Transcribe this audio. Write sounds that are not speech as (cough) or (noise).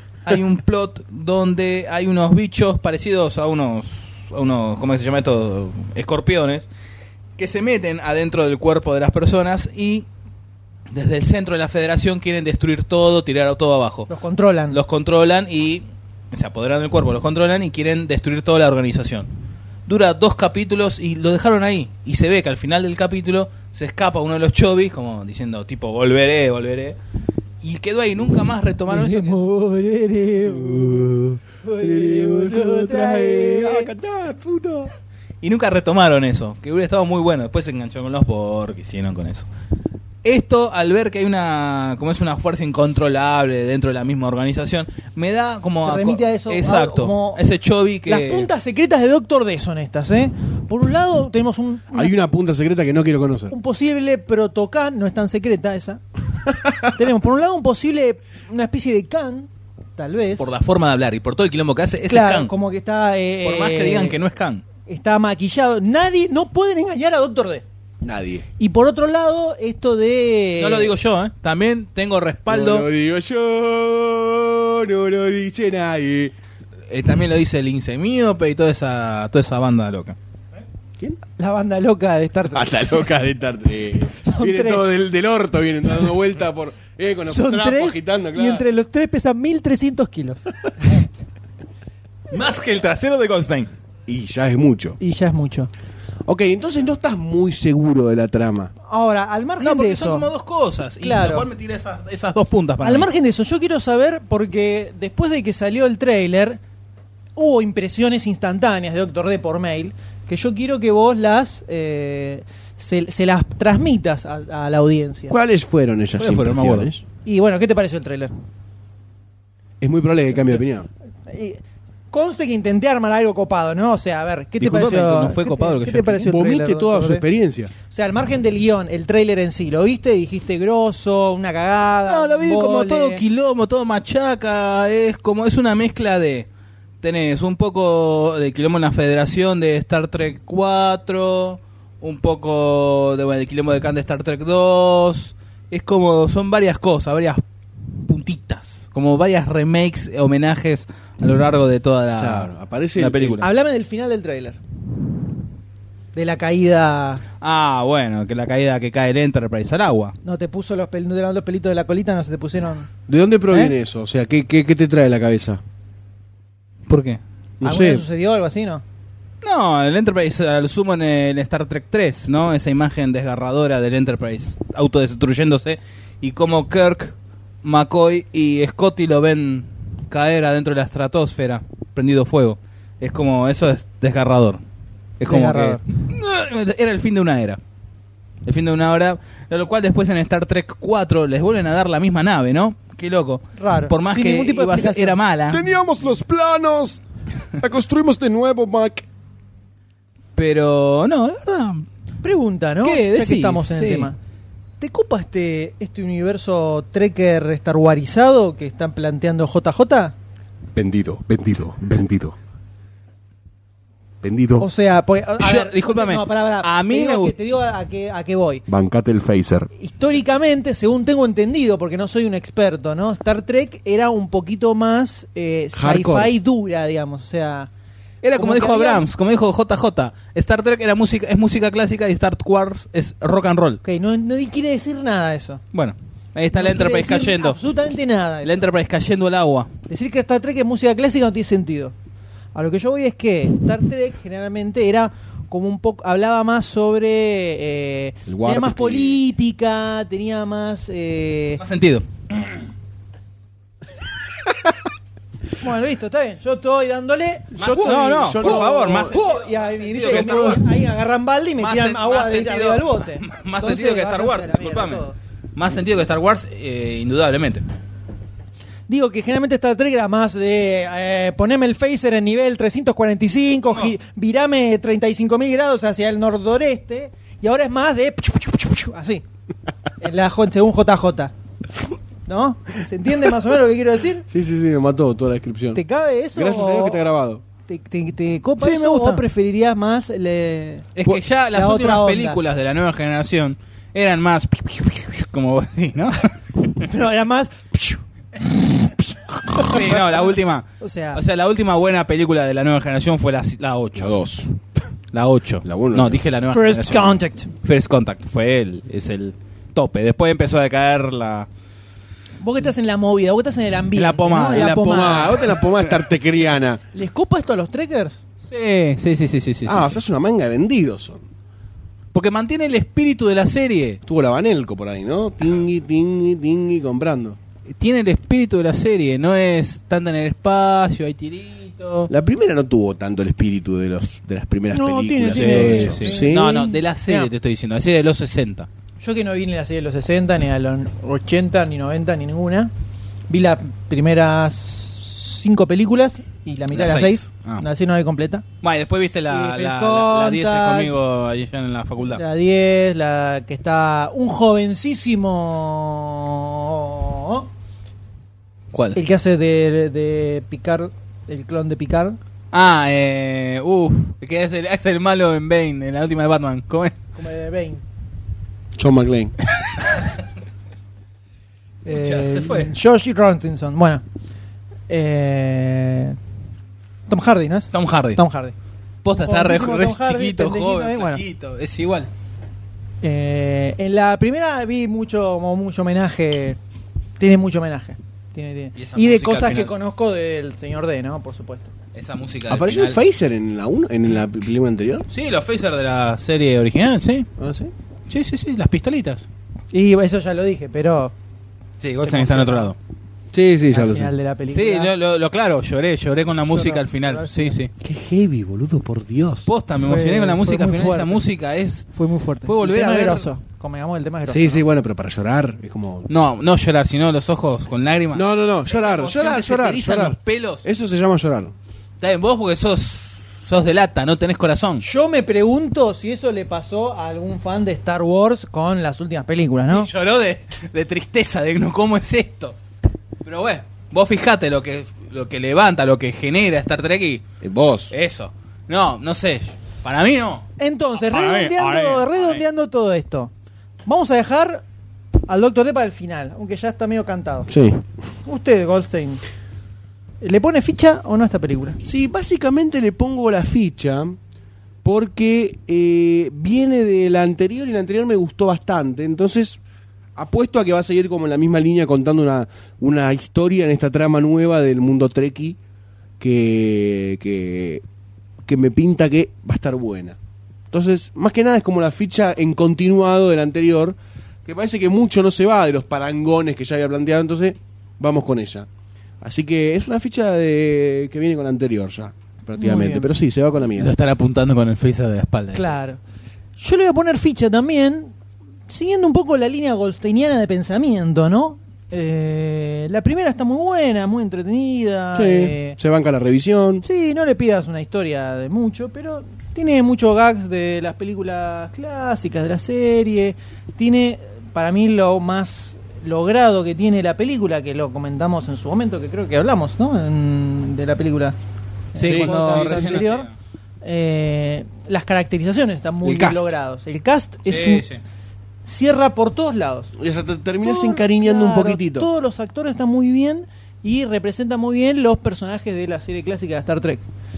hay un plot donde hay unos bichos parecidos a unos, a unos ¿cómo se llama esto? Escorpiones, que se meten adentro del cuerpo de las personas y desde el centro de la federación quieren destruir todo, tirar todo abajo. Los controlan. los controlan y se apoderan del cuerpo, los controlan y quieren destruir toda la organización. Dura dos capítulos y lo dejaron ahí. Y se ve que al final del capítulo se escapa uno de los chovis, como diciendo, tipo, volveré, volveré. Y quedó ahí, nunca más retomaron eso. que- Moriremos, moriremos otra vez. Ah, cantá, puto. Y nunca retomaron eso, que hubiera estado muy bueno. Después se enganchó con los Borg, hicieron con eso. Esto, al ver que hay una, como es una fuerza incontrolable dentro de la misma organización, me da como... Te co- remite a eso, Exacto. a- como- ese chovi que... Las puntas secretas de Doctor D son estas, ¿eh? Por un lado tenemos un, un- Hay una punta secreta que no quiero conocer. un posible protocan, no es tan secreta esa. (laughs) tenemos por un lado un posible, una especie de can, tal vez. por la forma de hablar y por todo el quilombo que hace, es claro, Khan. como que está... eh, Por más que digan que no es Khan. Está maquillado. Nadie, no pueden engañar a Doctor D. Nadie. Y por otro lado, esto de... No lo digo yo, ¿eh? También tengo respaldo. No lo digo yo, no lo dice nadie. eh, también lo dice el Insemiope y toda esa, toda esa banda loca. ¿Quién? La banda loca de Star Trek. Hasta loca de estar. (laughs) eh, Son viene tres. todo del, del orto, vienen dando vuelta por. Eh, con los Son trapos tres agitando, y claro. entre los tres pesan 1300 kilos. Más que el trasero de Goldstein. Y ya es mucho. y ya es mucho. Ok, entonces no estás muy seguro de la trama. Ahora, al margen No, de porque eso, son como dos cosas. Y Claro. lo cual me tira esas, esas dos puntas para al mí. margen de eso, yo quiero saber porque después de que salió el tráiler hubo impresiones instantáneas de Doctor D por mail que yo quiero que vos las eh, se, se las transmitas a, a la audiencia. ¿Cuáles fueron esas ¿Cuáles fueron? No me impresiones? Y bueno, ¿qué te pareció el tráiler? es muy probable que cambie de opinión. Y Conste que intenté armar algo copado, ¿no? O sea, a ver, ¿qué Disculpame, te pareció? no fue qué copado te- lo que qué yo te expliqué. pareció el Vomite tráiler, toda Doctor su D? experiencia. O sea, al margen del guión, el tráiler en sí, ¿lo viste? Dijiste grosso, una cagada. No, lo vi como embole. todo quilombo, todo machaca. Es como, es una mezcla de. Tenés un poco de quilombo en la federación de Star Trek 4, un poco de, bueno, de quilombo de Khan de Star Trek 2. Es como, son varias cosas, varias puntitas. Como varias remakes, homenajes a lo largo de toda la, Claro, aparece la el- Ah, película. Hablame del final del tráiler. De la caída. Ah, bueno, que la caída que cae el Enterprise al agua. No te puso los, pel- no te eran los pelitos de la colita, no se te pusieron. ¿De dónde proviene eso? O sea, ¿qué, qué, qué te trae a la cabeza? ¿Por qué? No ¿Alguna sé. vez sucedió algo así, no? No, el Enterprise al sumo en el Star Trek 3, ¿no? Esa imagen desgarradora del Enterprise autodestruyéndose y como Kirk, McCoy y Scotty lo ven caer adentro de la estratosfera, prendido fuego. Es como, eso es desgarrador. Es como Desgarrador. que (laughs) era el fin de una era. El fin de una hora, lo cual después en Star Trek 4 les vuelven a dar la misma nave, ¿no? Qué loco. Raro. Por más Sin que ningún tipo de iba a ser- explicación. era mala. Teníamos los planos. La construimos de nuevo, Mac. Pero no, la verdad. Pregunta, ¿no? ¿Qué? Ya Decí, que estamos en sí. el tema. ¿Te copa este, este universo trekker Star Warizado que están planteando JJ? Vendido, vendido, vendido. Vendido. O sea, porque, a- a Yo- ver, discúlpame, no, pará, pará. a mí Te digo me que- gust- Te digo a qué a qué voy. Bancate el phaser. históricamente, según tengo entendido, porque no soy un experto, ¿no? Star Trek era un poquito más eh, Hardcore. sci-fi dura, digamos, o sea... Era como, Como que dijo había- Abrams, como dijo JJ, Star Trek era música, es música clásica y Star Wars es rock and roll. Ok, no, no quiere decir nada eso. Bueno, ahí está No la Enterprise quiere decir cayendo. Absolutamente nada. La Enterprise cayendo al agua. Decir que Star Trek es música clásica no tiene sentido. A lo que yo voy es que Star Trek generalmente era como un poco hablaba más sobre eh, El tenía warp más que- política, tenía más eh, Más sentido. bueno listo está bien, yo estoy dándole Yo no, no, yo por favor, más- y ahí, y viste, que Star Wars. ahí agarran balde y metían sen- agua de, sentido- arriba del bote. (laughs) más Entonces, sentido que vas Star a Wars, hacer la mierda disculpame. todo. Más sentido que Star Wars, eh, indudablemente. Digo que generalmente Star Trek era más de eh, poneme el phaser en nivel 345, gi- virame 35.000 grados hacia el nordoreste, y ahora es más de pchu, pchu, pchu, pchu, así, en la, jo- según JJ. ¿No? ¿Se entiende más o menos lo que quiero decir? Sí, sí, sí, me mató toda la descripción. ¿Te cabe eso? Gracias a o- Dios que está grabado. ¿Te, te- te copa Sí, me eso o gusta. preferirías más le- Es que ya las la otra últimas onda. películas de la nueva generación eran más. (laughs) Como vos decís, ¿no? (laughs) (laughs) No, era más... pchu, Sí, no, la última. O sea, O sea, la última buena película de la nueva generación fue la, la 8. 2. La 8. La uno, no, la- dije la nueva First generación. Contact. First Contact. Fue él, es el tope. Después empezó a decaer la. Vos que estás en la movida, vos que estás en el ambiente. La pomada. ¿no? En La, Ah, La pomada. pomada, vos te la pomada tartecriana. ¿Les copa esto a los trekkers? Sí, sí, sí, sí, sí. sí, ah, sí. sos una manga de vendidos son. Porque mantiene el espíritu de la serie. Tuvo la Banelco por ahí, ¿no? Tingui, tingui, tingui, comprando. Tiene el espíritu de la serie. No es tanta en el espacio, hay tirito. La primera no tuvo tanto el espíritu de los de las primeras No, tiene- películas. y todo tiene eso. eso. Sí. No, no, de la serie No. te estoy diciendo. La serie de los 60. Yo que no vi ni la serie de los 60, ni a los 80, ni 90, ni ninguna. Vi las primeras cinco películas y la mitad Las de las seis. seis. Ah. La seis no vi completa. Bueno, y después viste la, Y la, First la- la 10 Contact. conmigo allí en la facultad. La 10, la que está un jovencísimo. ¿Cuál? El que hace de, de Picard, el clon de Picard. Ah, eh. Uff, que es el, es el malo en Bane, en la última de Batman. ¿Cómo es? Como de Bane. John McClane. Escucha, se fue. George Rontinson. Bueno. Eh, Tom Hardy, ¿no es? Tom Hardy. Tom Hardy. Posta está re, Jovencísimo re Tom Hardy, chiquito, pendejito, joven, eh, bueno. flaquito, Es igual. Eh, en la primera vi mucho, mo- mucho homenaje. Tiene mucho homenaje. Tiene- tiene. Y esa Y, de música al cosas que final. conozco del señor D, ¿no? Por supuesto. Esa música. del ¿Apareció el final. Phaser en la uno- en la película anterior? Sí, los Phaser de la serie original, sí. Ah, sí. Sí, sí, sí, las pistolitas. Y eso ya lo dije, pero Sí, Golsen está en otro lado. Sí, sí, ya al lo final sé. de la película. Sí, lo, lo- lo claro, lloré, lloré con la música Llorar, al final. llorar, Sí, sí. Qué heavy, boludo, por Dios. Posta, me Fue- emocioné con la fue música al muy final. Esa fuerte. música es. Fue muy fuerte. Fue volver El a tema es ver- grosso. Como digamos, el tema es grosso. Sí, sí, ¿no? bueno, pero para llorar es como No, no llorar, sino los ojos con lágrimas. No, no, no, Esa llorar, emoción llorar, que se llorar, te erizan llorar. los pelos. Eso se llama llorar. Está bien, vos porque sos, sos de lata, no tenés corazón. Yo me pregunto si eso le pasó a algún fan de Star Wars con las últimas películas, ¿no? Y lloró de, de tristeza, de no, ¿cómo es esto? Pero bueno, vos fijate lo que, lo que levanta, lo que genera Star Trek y Eh, Vos. eso. No, no sé, para mí no. Entonces, A ver, redondeando, a ver, redondeando todo esto, vamos a dejar al Doctor D para el final, aunque ya está medio cantado. Sí. Usted, Goldstein, ¿le pone ficha o no a esta película? Sí, básicamente le pongo la ficha porque eh, viene de la anterior y la anterior me gustó bastante. Entonces, apuesto a que va a seguir como en la misma línea contando una, una historia en esta trama nueva del mundo Treki que, que, que me pinta que va a estar buena. Entonces, más que nada es como la ficha en continuado del anterior, que parece que mucho no se va de los parangones que ya había planteado, entonces vamos con ella. Así que es una ficha de que viene con la anterior ya, Muy prácticamente, bien. pero sí, se va con la mía. estar apuntando con el phaser de la espalda. Claro. Yo le voy a poner ficha también, siguiendo un poco la línea goldsteiniana de pensamiento, ¿no? Eh, la primera está muy buena, muy entretenida. Sí, eh, se banca la revisión. Sí, no le pidas una historia de mucho, pero tiene muchos gags de las películas clásicas, de la serie. Tiene, para mí, lo más logrado que tiene la película, que lo comentamos en su momento, que creo que hablamos, ¿no? En- de la película. Sí, En el cuando podcast recién anterior. hacía. Eh, las caracterizaciones están muy El cast. logrados. El cast es Sí, un- sí. cierra por todos lados. Y hasta te terminas Todos, encariñando un claro, poquitito. Todos los actores están muy bien y representan muy bien los personajes de la serie clásica de Star Trek.